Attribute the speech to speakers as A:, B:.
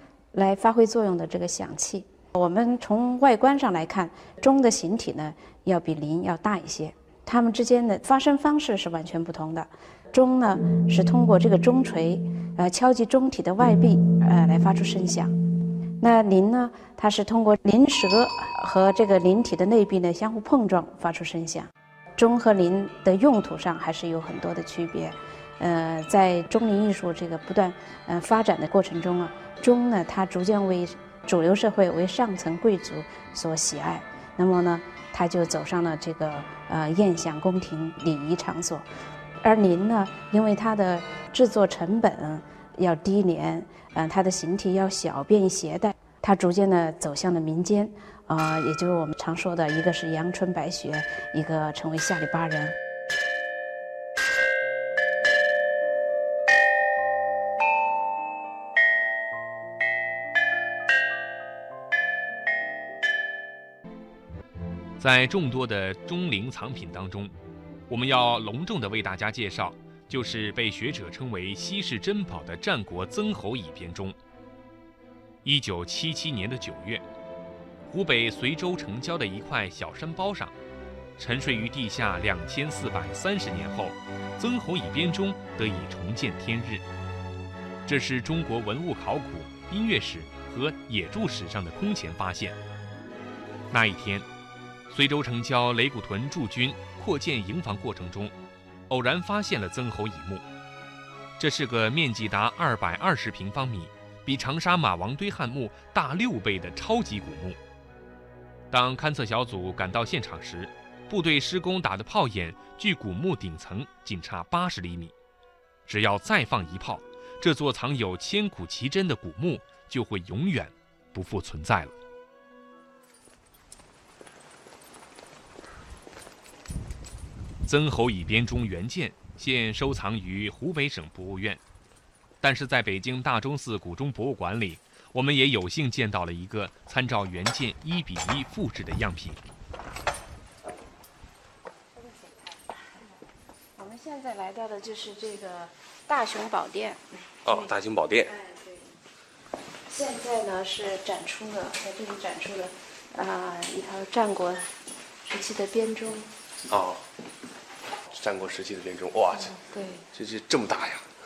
A: 来发挥作用的这个响器。我们从外观上来看，钟的形体呢要比铃要大一些，它们之间的发声方式是完全不同的。钟呢是通过这个钟锤呃敲击钟体的外壁呃来发出声响。那铃呢？它是通过铃舌和这个铃体的内壁呢相互碰撞发出声响。钟和铃的用途上还是有很多的区别。呃，在钟铃艺术这个不断呃发展的过程中啊，钟呢它逐渐为主流社会为上层贵族所喜爱。那么呢，他就走上了这个呃宴享宫廷礼仪场所。而您呢，因为它的制作成本要低廉。嗯，它的形体要小，便于携带。它逐渐的走向了民间，啊、也就是我们常说的一个是阳春白雪，一个成为下里巴人。
B: 在众多的钟铃藏品当中，我们要隆重的为大家介绍就是被学者称为稀世珍宝的战国曾侯乙编钟。一九七七年的九月，湖北随州城郊的一块小山包上，沉睡于地下两千四百三十年后，曾侯乙编钟得以重见天日。这是中国文物考古、音乐史和野著史上的空前发现。那一天，随州城郊雷鼓屯驻军扩建营房过程中，偶然发现了曾侯乙墓。这是个面积达二百二十平方米。比长沙马王堆汉墓大六倍的超级古墓。当勘测小组赶到现场时，部队施工打的炮眼距古墓顶层仅差八十厘米。只要再放一炮，这座藏有千古奇珍的古墓就会永远不复存在了。曾侯乙编钟原件现收藏于湖北省博物院。但是在北京大钟寺古钟博物馆里，我们也有幸见到了一个参照原件一比一复制的样品。
A: 我们现在来到的就是这个大雄宝殿。
C: 哦，大雄宝殿。
A: 哎，对。现在呢是展出了，在这里展出了啊一套战国时期的编钟。
C: 哦，战国时期的编钟，哇，
A: 对，
C: 这这这么大呀！